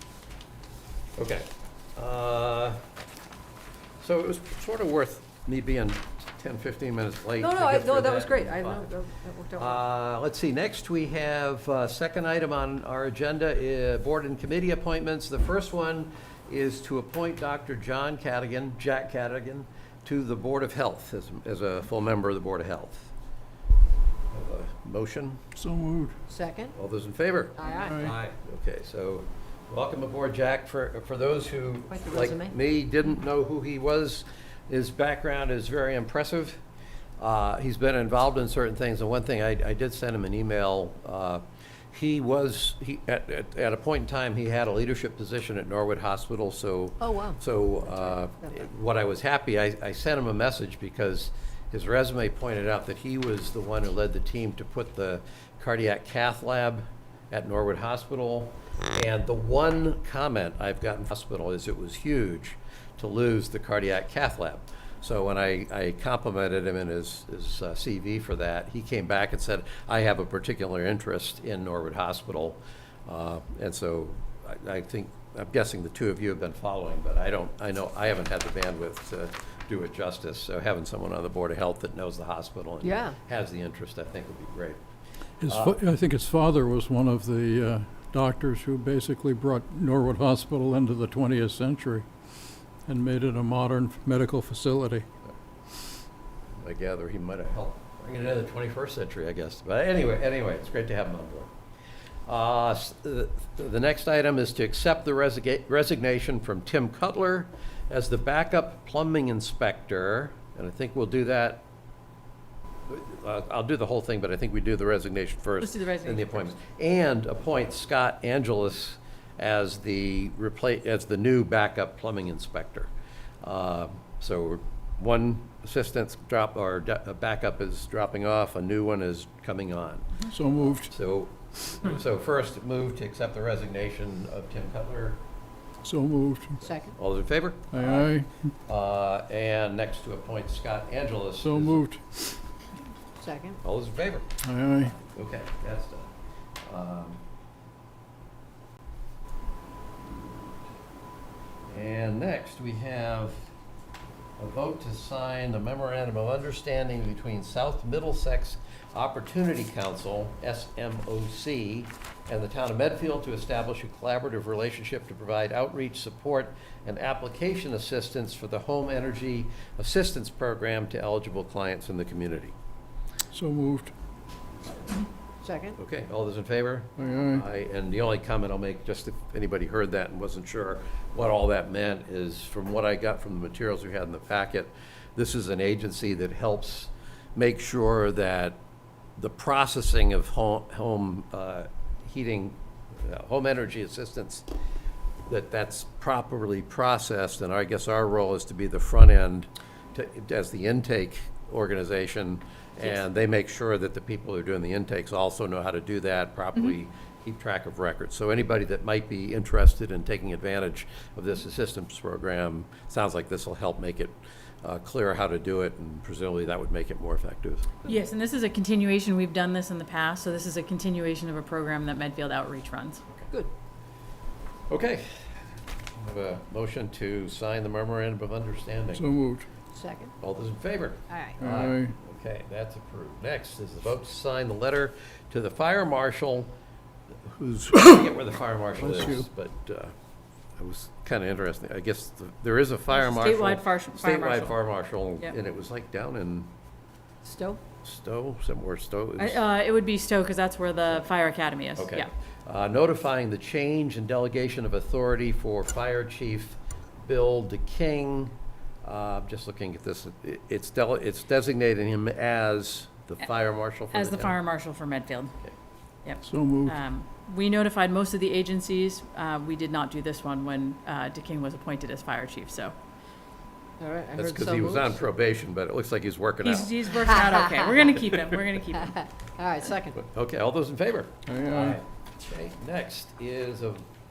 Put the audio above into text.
Okay. Uh, So it was sort of worth me being 10, 15 minutes late. No, to no, I- get no, through that was great. I, no, Uh, that that worked out. well. Uh, Let's see, next we have, uh, second item on our agenda, uh, board and committee appointments. The first one is to appoint Dr. John Cadigan, Jack Cadigan, to the Board of Health as, as a full member of the Board of Health. Have a Motion, So moved. Second? all those in favor? Aye, aye. Aye. Okay, so welcome aboard, Jack. For, for those who, Quite the resume. like me, didn't know who he was, his background is very impressive. Uh, He's been involved in certain things, and one thing, I, I did send him an email. uh, He was, he, at, at, at a point in time, he had a leadership position at Norwood Hospital, so. Oh, wow. So, uh, what I was happy, I, I sent him a message because his resume pointed out that he was the one who led the team to put the cardiac cath lab at Norwood Hospital. And the one comment I've gotten from the hospital is it was huge to lose the cardiac cath lab. So when I, I complimented him in his, his uh, CV for that, he came back and said, I have a particular interest in Norwood Hospital. Uh, and so I, I think, I'm guessing the two of you have been following, but I don't, I know, I haven't had the bandwidth to do it justice. So having someone on the Board of Health that knows the hospital and Yeah. has the interest, I think would be great. His, fa- I think his father was one of the uh, doctors who basically brought Norwood Hospital into the 20th century and made it a modern f- medical facility. I gather he might have helped bring it into the 21st century, I guess. But anyway, anyway, it's great to have him on board. Uh, s- The the next item is to accept the resiga- resignation from Tim Cutler as the backup plumbing inspector, and I think we'll do that. uh, I'll do the whole thing, but I think we do the resignation 1st Let's do the And the resignation appointments. And appoint Scott Angelus as the repla, as the new backup plumbing inspector. Uh, So one assistant's drop, or da- uh, backup is dropping off, a new one is coming on. So moved. So, so first move to accept the resignation of Tim Cutler. So moved. Second? All those in favor? Aye aye. Uh, And next to appoint Scott Angelus. So as- moved. Second. All those in favor? Aye aye. Okay, that's done. Um, And next, we have a vote to sign the memorandum of understanding between South Middlesex Opportunity Council, SMOC, and the town of Medfield to establish a collaborative relationship to provide outreach, support, and application assistance for the home energy assistance program to eligible clients in the community. So moved. Second? Okay, all those in favor? Aye aye. I- And the only comment I'll make, just if anybody heard that and wasn't sure what all that meant, is from what I got from the materials we had in the packet, this is an agency that helps make sure that the processing of home, home uh, heating, uh, home energy assistance, that that's properly processed, and I guess our role is to be the front end, to- as the intake organization, and they make sure that the people who are doing the intakes also know how to do that properly, keep track of records. So anybody that might be interested in taking advantage of this assistance program, sounds like this will help make it uh, clear how to do it, and presumably that would make it more effective. Yes, and this is a continuation, we've done this in the past, so this is a continuation of a program that Medfield Outreach runs. Good. Okay. Have a motion to sign the memorandum of So understanding. moved. Second? All those in favor? Aye. Aye Aye. aye. Okay, that's approved. Next is the vote to sign the letter to the fire marshal, who's, I forget where the fire marshal Bless is, you. but uh, it was kind of interesting. I guess th- there is a fire marshal. Statewide fire- fire Statewide marshal. fire marshal, Yep. and it was like down in Stowe? Stowe, somewhere Stowe. I- is- Uh, it would be Stowe, because that's where the fire academy is, Okay. yeah. Uh, Notifying the change and delegation of authority for Fire Chief Bill DeKing. Uh, Just looking at this, it- it's del- it's designating him as the fire marshal for the As the town. fire marshal for Medfield. So moved. Um, we notified most of the agencies, uh, we did not do this one when, uh, DeKing was appointed as fire chief, so. All right, I heard so That's because he was moved. on probation, but it looks like he's working out. He's, he's working out okay, we're gonna keep him, we're gonna keep him. All right, second. Okay, all those in favor? Aye aye. Okay, next is a